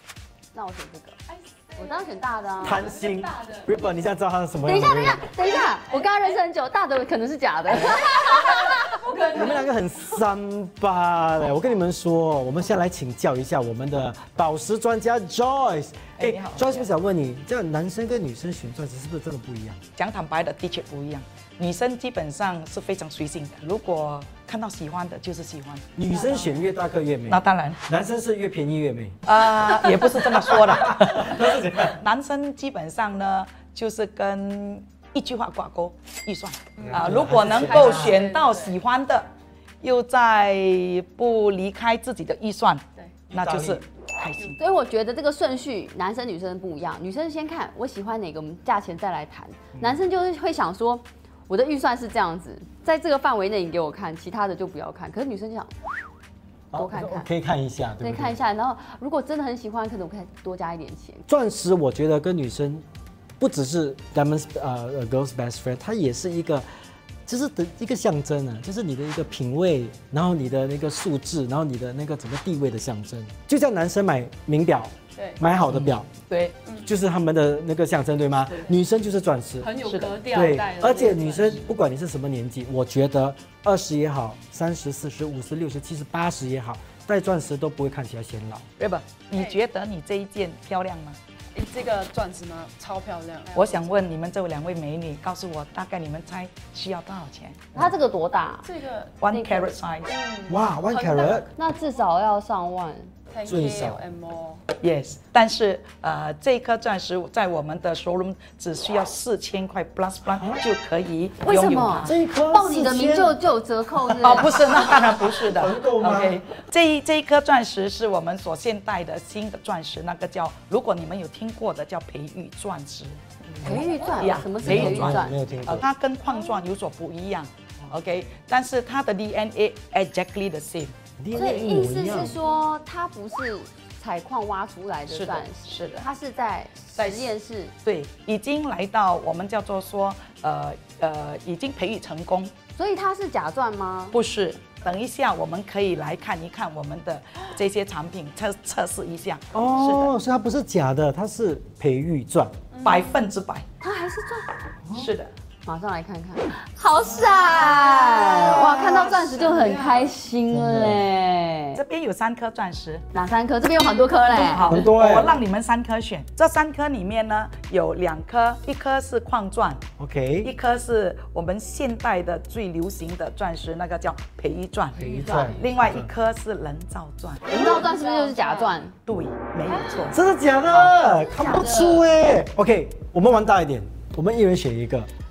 那我选这个，我当然选大的啊。贪心，Ripper，你现在知道它是什么等样一的下，等味道一下，等一下，我跟他认识很久，大的可能是假的。 你们两个很三八嘞！我跟你们说，我们先来请教一下我们的宝石专家 Joyce。哎你好 j o y c e 我想问你，这样男生跟女生选钻石是不是真的不一样？讲坦白的，的确不一样。女生基本上是非常随性的，如果看到喜欢的就是喜欢，女生选越大颗越美，那当然，男生是越便宜越美。呃，也不是这么说的。那是怎样？男生基本上呢，就是跟一句话挂钩预算啊、如果能够选到喜欢的，又在不离开自己的预算，对那就是开心。所以我觉得这个顺序，男生女生不一样。女生先看我喜欢哪个，我们价钱再来谈。嗯男生就是会想说，我的预算是这样子，在这个范围内你给我看，其他的就不要看。可是女生就想多看看可以看一下，对对不看一对？下，然后如果真的很喜欢，可能我可以多加一点钱。嗯钻石我觉得跟女生不只是 diamonds 呃呃 girls best friend，它也是一个。就是的一个象征啊，就是你的一个品味，然后你的那个素质，然后你的那个整个地位的象征。就像男生买名表，对，嗯买好的表，对，嗯就是他们的那个象征，对吗？女生就是钻石，很有是的格调，对戴，了而且那个女生不管你是什么年纪，我觉得二十也好，三十、四十、五十、六十、七十、八十也好，戴钻石都不会看起来显老。 r i b e r 你觉得你这一件漂亮吗？诶哎这个钻石呢，超漂亮。我想问你们这两位美女，告诉我大概你们猜需要多少钱他这个多大？这个嗯？One carat size。哇，one 很大 carat，那至少要上万。 10K 最少 M O， Yes，但是呃，这一颗钻石在我们的 showroom 只需要四千块 plus plus 就可以啊为什拥有么它这一颗报你的名就4000就有折扣是不是？哦，不是，那当然不是的。团购吗 OK，这一这一颗钻石是我们所现代的新的钻石，那个叫，如果你们有听过的叫培育钻石，培育钻哎呀，什么是没有培育赚钻没？有听呃过，，它跟矿钻有所不一样。OK，但嗯是它的 DNA exactly the same。所以意思是说，说，它不是采矿挖出来是的的钻石，是的它是在在实验室。对，已经来到我们叫做说，呃呃，已经培育成功，所以它是假钻吗？不是。等一下，我们可以来看一看我们的这些产品，测测试一下。哦，所以它不是假的，它是培育钻。是嗯的，百分之百。它还是钻。是的，哦马上来看看，好闪！啊哇，看到钻石就很开心嘞。这边有三颗钻石，哪三颗？这边有很多颗嘞。好，很多欸我让你们三颗选。这三颗里面呢，有两颗，一颗是矿钻，一 OK，颗是我们现代的最流行的钻石，那个叫培育钻。培育钻另外一颗是人造钻。人造钻是不是就是假钻？对，没有错。真的哦假的？看不出哎。OK，我们玩大一点，我们一人选一个，